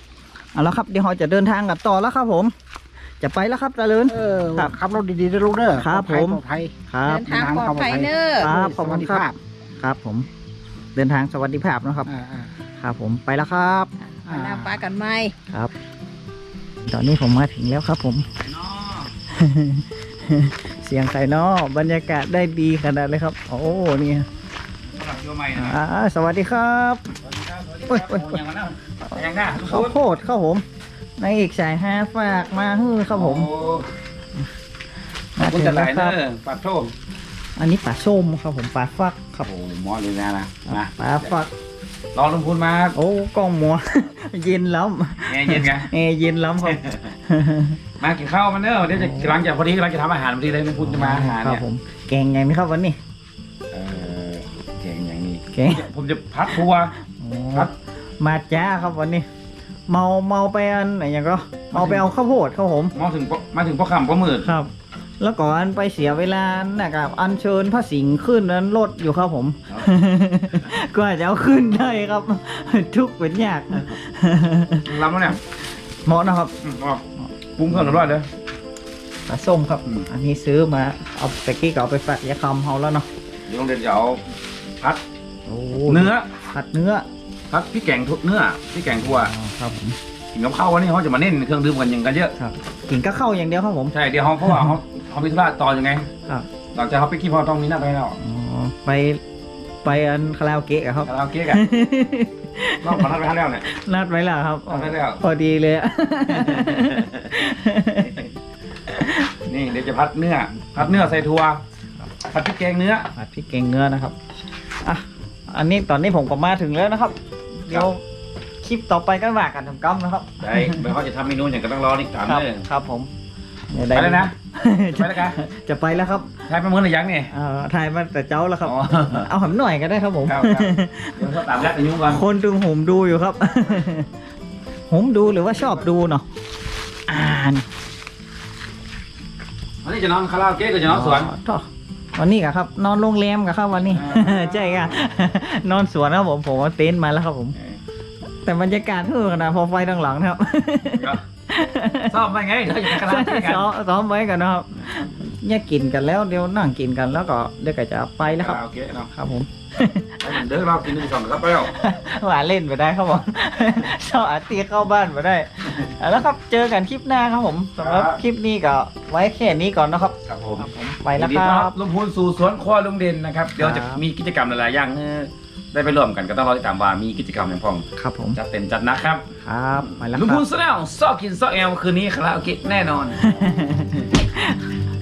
เอาละครับเดี๋ยวเราจะเดินทางกันต่อแล้วครับผม จะไปแล้วครับตาเลินเออครับขับรถดีๆด้วยลูกเด้อครับปลอดภัยผมปลอดภัยครับเดินทางปลอดภัยเนอะครับขสอบวัคุสณดิครับภาพครับผม เดินทางสวัสดิภาพนะครับอ่าอ่าครับผมไปแล้วครับมาหน้าปลากันไหมครับ ตอนนี้ผมมาถึงแล้วครับผม เสียงไข่นอกบรรยากาศได้ดีขนาดเลยครับ โอ้นี่สำหรับตัวใหม่นะอ่าสวัสดีครับโอ้ยโอ้ยยังมานั่งยังหน้าทุกข้าวคนโพดครับผมนายเอกสายห้าฝากมาฮื้อครับผมขอบคุณถึจะงไหลแล้วคเนรับอะปัดโทษอันนี้ปลาส้มครับผมปลาฟักครับโอ้หมอเลยนะนะนะปลาฟัก รอลุงพูนมาโอ้กล้องมัว เย็นล้แง่เย็นไงำเอเย็นล้ำครับมากินข้าวมันเนอะเดี๋ยวจะกำลังจะพอดีกำลังจะทำอาหารพอดีเลยลุงพูนจะมาอาหารครัเนี่บยผมแกงไงนี่ครับวันนี้เออเก่งอย่างนี้แกงผมจะพัดทัวร์ครับ มาจ้าครับวันนี้ เมาเมาไปอันไหนอย่างก็เมาไปเอาข้าวโพดครับผม มาถึงมาถึงพ่อคำพ่อมืดครับ แล้วก่อนไปเสียเวลานะครับ อัญเชิญพระสิงห์ขึ้นนั้นรถอยู่ครับผม กว่าจะเอาขึ้นได้ครับ ทุกข์เป็นยากรับแล้วเนี่ยเหมาะนะครับอืมเอาปรุงเครื่องเรียบร้อยเลยปลาส้มครับอืมอันนี้ซื้อมาเอาตะกี้ก็เอาไปฝากยาคำเขาแล้วเนาะเดี๋ยวโรงเรียนจะเอาพัดโอ้เนื้อผัดเนื้อพัดพี่แกงทุกเนื้อพี่แกงทัวอ๋อครับผมกินกับข้าววันนี้เขาจะมาเน้นเครื่องดื่มกันอย่างกันเยอะครับกินก็เข้าวอย่างเดียวครับผมใช่เดี๋ยวเขาเพราะว่าเขา เขามีธุระต่อยังไงครับ หลังจากเขาไปกินพอต้องมีหน้าไปแล้วอ๋อไปไปอันคาราโอเกะอะครับ คาราโอเกะกัน นอกมานัดไปทันแล้วเนี่ย นัดไว้แล้วครับนัดไว้แล้ว พอดีเลยอะนี่เดี๋ยวจะพัดเนื้อพัดเนื้อใส่ทัวพัดพริกแกงเนื้อ ผัดพริกแกงเนื้อนะครับอะอันนี้ตอนนี้ผมก็มาถึงแล้วนะครับ เดี๋ยวคลิปต่อไปก็ว่ากันทำกำนะครับ ได้เดี๋ยวเขาจะทำเมนูอย่างก็ต้องรออีกสามครับเดือนครับผมเดี๋ยว ไปด้แล้วนะไปแล้วกันจะไปแล้วครับใช้ประเมินหรือยังเนี่ยเอ่อถ่ายมาแต่เจ้าแล้วครับอ๋อเอาหำหน่อยก็ได้ครับผมครับครับเดี๋ยวเขาตามแรกอายุก่อนคนดึงผมดูอยู่ครับผมดูหรือว่าชอบดูเนาะอ่านวันนี้จะนอนคาราโอเกะก็จะนอนสวนอ๋อวันนี้กะครับ นอนโรงแรมกับครับวันนี้อ่าใช่ค่ะนอนสวนครับผมผมเอาเต็นท์มาแล้วครับผม แต่บรรยากาศเท่ากันนะพอไฟดังหลังนะครับก็ ซ่อมไปไงเดี๋ยวจะคาราโอเกะกัน ซ้อมซ้อมไว้กันนะครับแยกกินกันแล้วเดี๋ยวนั่งกินกันแล้วก็เดี๋ยวก็จะไปแล้วครับ โอเคเนาะครับผม ให้มันเด้อเรากินหนึ่งสองครับแล้ว หวานเล่นไปได้ครับผมชอบอาตีเข้าบ้านไปได้เอาแล้วครับเจอกันคลิปหน้าครับผมสำหรับคลิปนี้ก็ไว้แค่นี้ก่อนนะครับครับผมครับผมไปแล้วยินคดีต้อนรัรับลุงพูนสู่สวนครัวลุงเด่นนะครับ เดี๋ยวจะครับมีกิจกรรมหลายๆอย่างให้ ได้ไปร่วมกันก็ต้องรอติดตามว่ามีกิจกรรมอย่างพองครับผมจัดเต็มจัดหนะครับ ครับ ไปแล้วลุงครัพูบนแสดงซอกกินซอกแอลคืนนี้คาราโอเกะแน่นอน